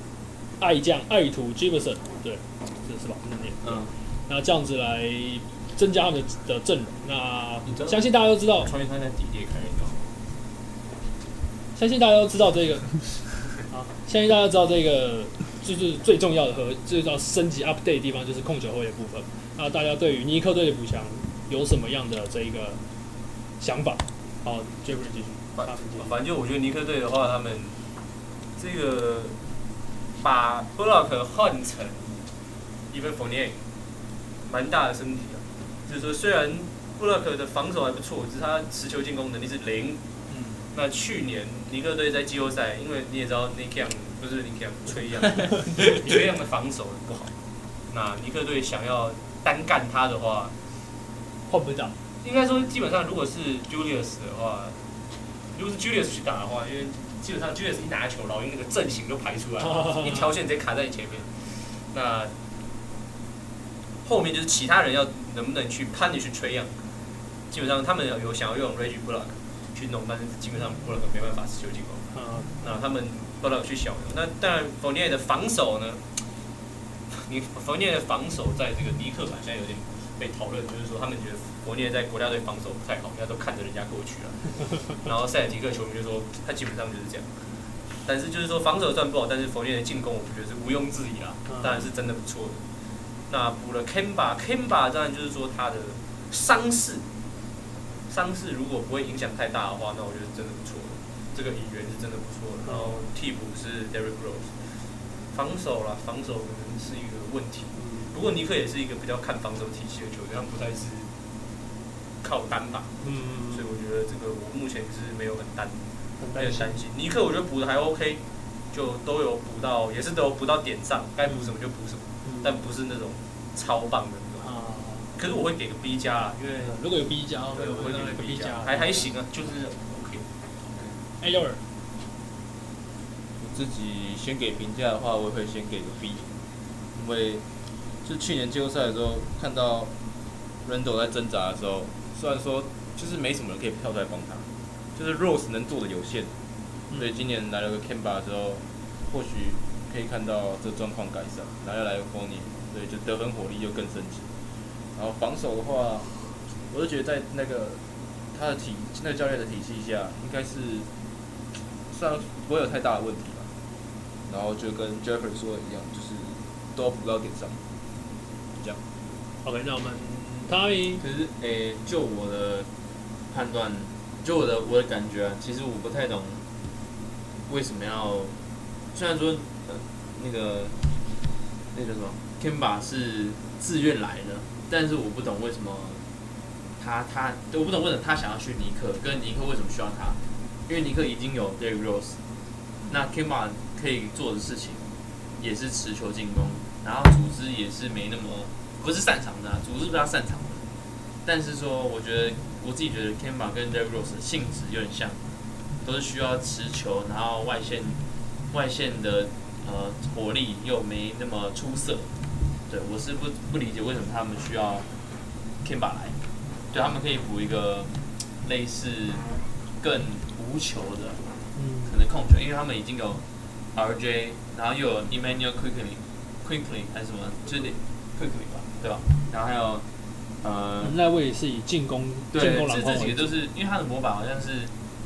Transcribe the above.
爱将爱徒 Jefferson，对，这是吧？那念嗯，那这样子来增加他们的阵容，你知那道相信大家都知道，穿越他在底裂开一刀，相信大家都知道这 个，啊，相信大家知道这个就是最重要的和最重要升级 update 的地方就是控球后卫的部分。那大家对于尼克队的补强有什么样的这一个想法？好，Jeffrey 继续，啊反大家继续反正就我觉得尼克队的话，他们这个把 Block 换成一份 f o r n i e 蛮大的身体啊。就是说，虽然 Block 的防守还不错，只是他持球进攻能力是零。那去年尼克队在季后赛，因为你也知道 Nick Young 不是 Nick Young 崔样，崔样的防守很不好。那尼克队想要单干他的话，换 不到，应该说，基本上如果是 Julius 的话，如果是 Julius 去打的话，因为基本上 Julius 一拿球，老鹰那个阵型就排出哦来了，啊一条线直接卡在你前面。那后面就是其他人要能不能去攀你去吹样，基本上他们有想要用 Reggie Block 去弄，但是基本上 Block 没办法持球进攻。嗯，那他们 Block 去小牛，那当然 f o r n i e 的防守呢， 你 f o r n i e 的防守在这个尼克版现在有点被讨论，就是说他们觉得 f o r n i e 在国家队防守不太好，大家都看着人家过去了。然后塞尔提克球迷就说他基本上就是这样，但是就是说防守算不好，但是 f o r n i e 的进攻我觉得是毋庸置疑啦嗯，当然是真的不错的。那补了 Kemba，Kemba 当然就是说他的伤势，伤势如果不会影响太大的话，那我觉得真的不错的。这个引援是真的不错的，然后替补是 Derrick Rose，防守啦，防守可能是一个问题。嗯不过尼克也是一个比较看防守体系的球队，他们不太是靠单打，嗯所以我觉得这个我目前是没有很担很没担有心担心。尼克我觉得补的还 OK，就都有补到，也是都有补到点上，该补什么就补什么，嗯但不是那种超棒的那种。啊，可是我会给个 B 加啦，因为如果有 B 加，对，我会会给个那 B 加，加，还还。行啊，就是 OK。哎，幺二，我自己先给评价的话，我也会先给个 B，因为就去年季后赛的时候看到 Randle 在挣扎的时候，虽然说就是没什么人可以跳出来帮他，就是 Rose 能做的有限，所以今年来了个 Kemba 之后，或许可以看到这状况改善，然后又来个 f o n y 对，就得分火力又更升级。然后防守的话，我就觉得在那个他的体那个教练的体系下，应该是虽然不会有太大的问题吧。然后就跟 Jeffrey 说的一样，就是都补到点上。 OK，那我们 Tommy，可是，诶、就我的判断，就我的我的感觉啊，其实我不太懂为什么要，虽然说、呃、那个那个叫什么 Kemba 是自愿来的，但是我不懂为什么他他我不懂为什么他想要去尼克，跟尼克为什么需要他，因为尼克已经有 Derrick Rose，那 Kemba 可以做的事情也是持球进攻，然后组织也是没那么不是擅长的、啊，组织不是他擅长的。但是说，我觉得我自己觉得 Kemba 跟 d e r r Rose 的性质有点像，都是需要持球，然后外线外线的呃火力又没那么出色。对我是不不理解为什么他们需要 Kemba 来，对他们可以补一个类似更无球的，嗯可能控球，因为他们已经有 RJ，然后又有 Emmanuel Quickly Quickly 还是什么，就是 Quickly 吧，对吧？然后还有呃。那位也是以进攻进对，攻篮这筐这几为个都主，是因为他的模板好像是